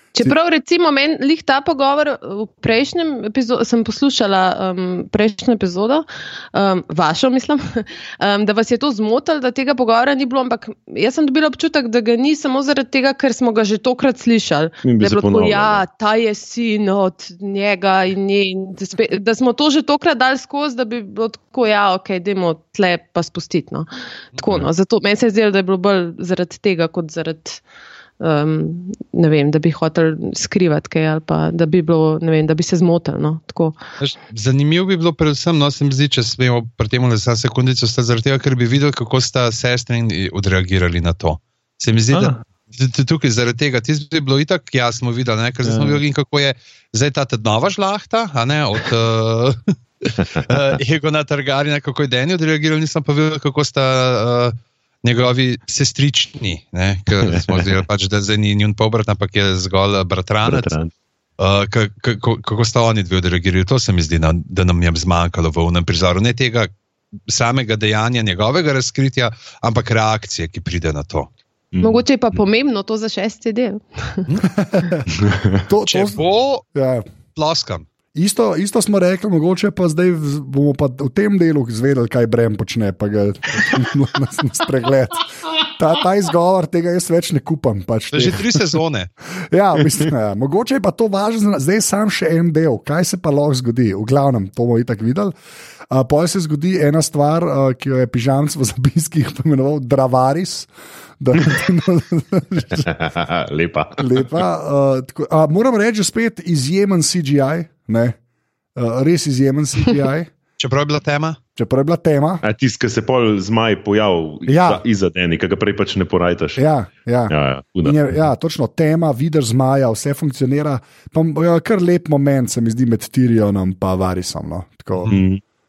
Čeprav, recimo, meni ta pogovor v prejšnjem epizodu, sem poslušala um, prejšnjo epizodo, um, vašo, mislim, um, da vas je to zmotilo, da tega pogovora ni bilo, ampak jaz sem dobila občutek, da ga ni samo zaradi tega, ker smo ga že tokrat slišali. Da, tako, ja, ta je sin od njega in nje. Da, spet, da smo to že tokrat dali skozi, da bi bilo tako, ja, ok, dajmo tle pa spustiti. No. Tako, no. Zato meni se je zdelo, da je bilo bolj zaradi tega, kot zaradi um, vem, da bi hotel skrivati kaj ali pa da bi, bilo, vem, da bi se zmotil. No, Zanimivo bi bilo, predvsem, no, se mi zdi, če smemo pri tem le za sekundico, zaradi tega, ker bi videl, kako sta sestri odreagirali na to. Se mi zdi, da. Tukaj zaradi tega, ti bi bilo itak jasno videti, ker smo ja. videli, kako je zdaj ta nova žlahta, ne, od uh, uh, Egona Targarina, kako je Deni odreagiral, nisem pa videl, kako sta. Uh, njegovi sestrični, ki smo zdaj pač, da zdaj ni njun pobrat, ampak je zgolj bratranec. Bratran. Uh, kako sta oni dve odreagirali, to se mi zdi, na, da nam je zmanjkalo v unem prizoru. Ne tega samega dejanja, njegovega razkritja, ampak reakcije, ki pride na to. Mm. Mogoče je pa pomembno to za šesti del. to, to, Če bo, ja. ploskam. Isto, isto smo rekli, mogoče pa zdaj bomo pa v tem delu izvedeli, kaj Brem počne, pa ga na spregled. Ta, ta izgovor tega jaz več ne kupam. Pač že tri sezone. ja, mislim, ja. Mogoče je pa to važno, zdaj sam še en del, kaj se pa lahko zgodi. V glavnem, to bomo itak videli. Uh, Poje se zgodi ena stvar, uh, ki jo je pižamc v zapiskih imenoval Dravaris. Da, lepa. lepa uh, tako, uh, moram reči, spet izjemen CGI. Uh, res izjemen CGI. Čeprav je bila tema. Čeprav je bila tema. Tisti, ki se pol zmaj pojavil ja. iza deni, ki ga prej pač ne porajtaš. Ja, ja. Ja, ja, je, ja, točno tema, vidiš zmaja, vse funkcionira. Pa, ja, kar lep moment se mi zdi med Tirionom in Varisom. No. Tako, mm.